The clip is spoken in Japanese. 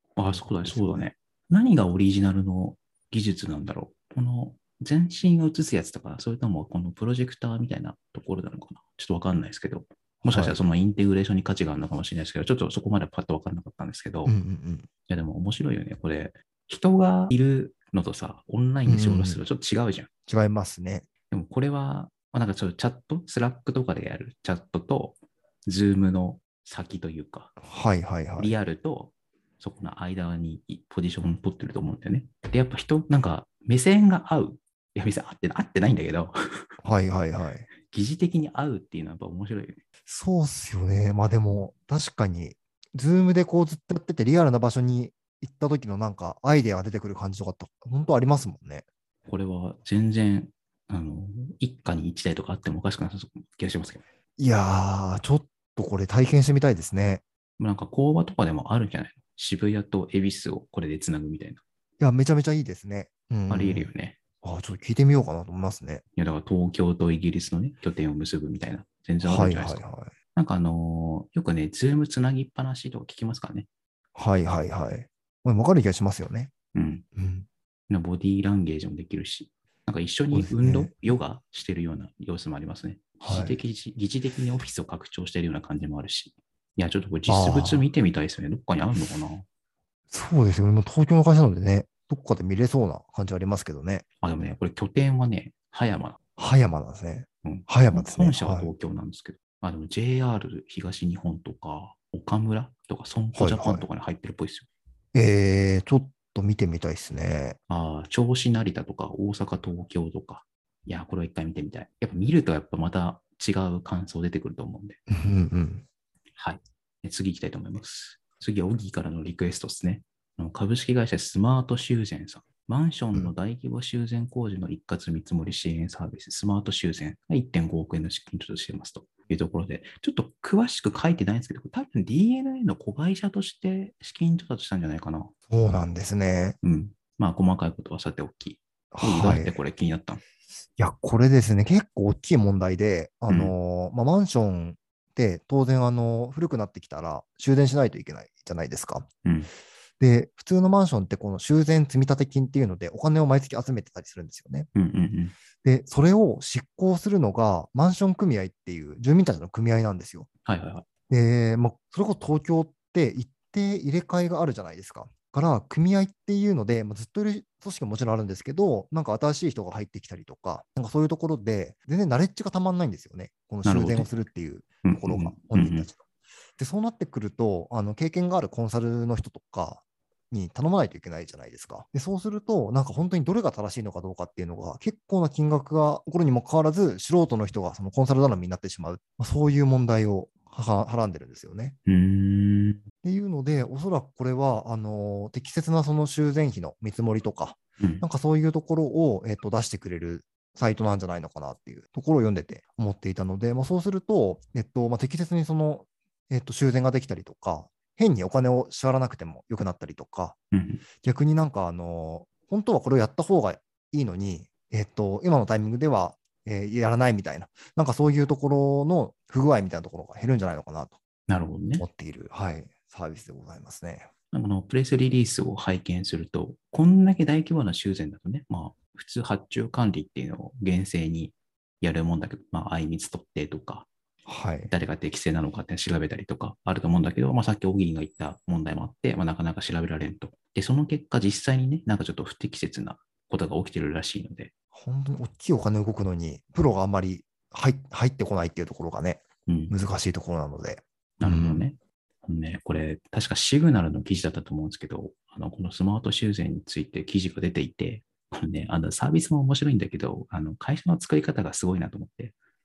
ああ、そうだね、そうだね。何がオリジナルの技術なんだろう。この全身を映すやつとか、それともこのプロジェクターみたいなところなのかな。ちょっとわかんないですけど。もしかしたはらいそのインテグレーションに価値があるのかもしれないですけど、ちょっとそこまでパッとわかんなかったんですけど、うんういんうん。やでも面白いよね、これ。人がいるのとさ、オンラインで仕事するとちょっと違うじゃん。違いますね。でもこれは、まあ、なんかちょっとチャット、スラックとかでやるチャットと、ズームの先というか、はいはいはい。リアルとそこの間にポジション取ってると思うんだよね。で、やっぱ人、なんか目線が合う。いや、別に合って合ってないんだけど、 はいはいはい。疑似的に合うっていうのはやっぱ面白いよね。そうっすよね。まあでも、確かに、ズームでこうずっとやってて、リアルな場所に行った時のなんか、アイデアが出てくる感じとかって、本当ありますもんね。これは全然、あの、一家に一台とかあってもおかしくなさそうな気がしますけどね。いやー、ちょっとこれ体験してみたいですね。なんか工場とかでもあるんじゃないの渋谷と恵比寿をこれでつなぐみたいいや、めちゃめちゃいいですね。うんうんな。あり得るよね。あ、ちょっと聞いてみようかなと思いますね。いや、だから東京とイギリスのね、拠点を結ぶみたいな、全然あるはんいじゃはないいですか。はい。なんかあのーよくね、ズームつなぎっぱなしとか聞きますからね。はいはいはい。まあわかる気がしますよね。うん。うん。ボディーランゲージもできるし、なんか一緒にそうですね運動、ヨガしてるような様子もありますね。はい疑似的疑似的にオフィスを拡張してるような感じもあるし。いや、ちょっとこれ実物見てみたいですよね。どっかにあるのかなそうですよね。もう東京の会社なのでね、どっかで見れそうな感じありますけどね。あ、でもね、これ拠点はね、葉山。葉山なんですね。うん葉山ですね。本社ははい東京なんですけど、あ、でも JR 東日本とか、岡村とか、損保ジャパンとかに入ってるっぽいですよ。えー、ちょっと見てみたいですね。ああ、銚子成田とか大阪東京とか。いや、これは一回見てみたい。やっぱ見るとやっぱまた違う感想出てくると思うんで。うんうん。はい。で次行きたいと思います。次はオギーからのリクエストですね。あの株式会社スマート修繕さん。マンションの大規模修繕工事の一括見積もり支援サービス、スマート修繕が1.5億円の資金調達してますというところで、ちょっと詳しく書いてないんですけど、多分 DNA の子会社として資金調達したんじゃないかな。そうなんですね。うん。まあ、細かいことはさておき。オギーどうはやっい。ていこれ気になったのや、これですね、結構大きい問題で、あのーまあ、マンションって当然、あのー古くなってきたら修繕しないといけないじゃないですか。うんで、普通のマンションってこの修繕積立金っていうのでお金を毎月集めてたりするんですよね。うんうんで、それを執行するのがマンション組合っていう住民たちの組合なんですよ。はいはいはい。で、まあ、それこそ東京って一定入れ替えがあるじゃないですか。から、組合っていうので、まあ、ずっといる組織ももちろんあるんですけど、なんか新しい人が入ってきたりとか、なんかそういうところで、全然ナレッジがたまんないんですよね。この修なるほど繕をするっていううんところが、うんう本ん人たちの。で、そうなってくると、あの経験があるコンサルの人とかに頼まないといけないじゃないですか。で、そうすると、なんか本当にどれが正しいのかどうかっていうのが、結構な金額が起こるにもかかわらず、素人の人がそのコンサル頼みになってしまう、まあ、そういう問題をははらんでるんですよね。うーん。っていうので、おそらくこれは、あの適切なその修繕費の見積もりとか、うんなんかそういうところを、えっと出してくれるサイトなんじゃないのかなっていうところを読んでて思っていたので、まあ、そうすると、えっとまあ、適切にその、えっと修繕ができたりとか、変にお金を支払わなくても良くなったりとか、うん逆になんか、あの本当はこれをやった方がいいのに、えっと今のタイミングでは、えーやらないみたいな、なんかそういうところの不具合みたいなところが減るんじゃないのかなとなるほどね思。っている、はい、サービスでございますね。このプレスリリースを拝見すると、こんだけ大規模な修繕だとね、まあ、普通発注管理っていうのを厳正にやるもんだけど、まあ、あいみつ特定とか、はい。誰が適正なのかって調べたりとかあると思うんだけど、まあ、さっき小木が言った問題もあって、まあ、なかなか調べられんと。で、その結果、実際にね、なんかちょっと不適切なことが起きてるらしいので、本当に大きいお金動くのに、プロがあんまり入入ってこないっていうところがね、うん、難しいところなので。なるほどね。ね、これ、確かシグナルの記事だったと思うんですけど、あのこのスマート修繕について記事が出ていて、 これね、あのサービスも面白いんだけど、あの会社の作り方がすごいなと思って、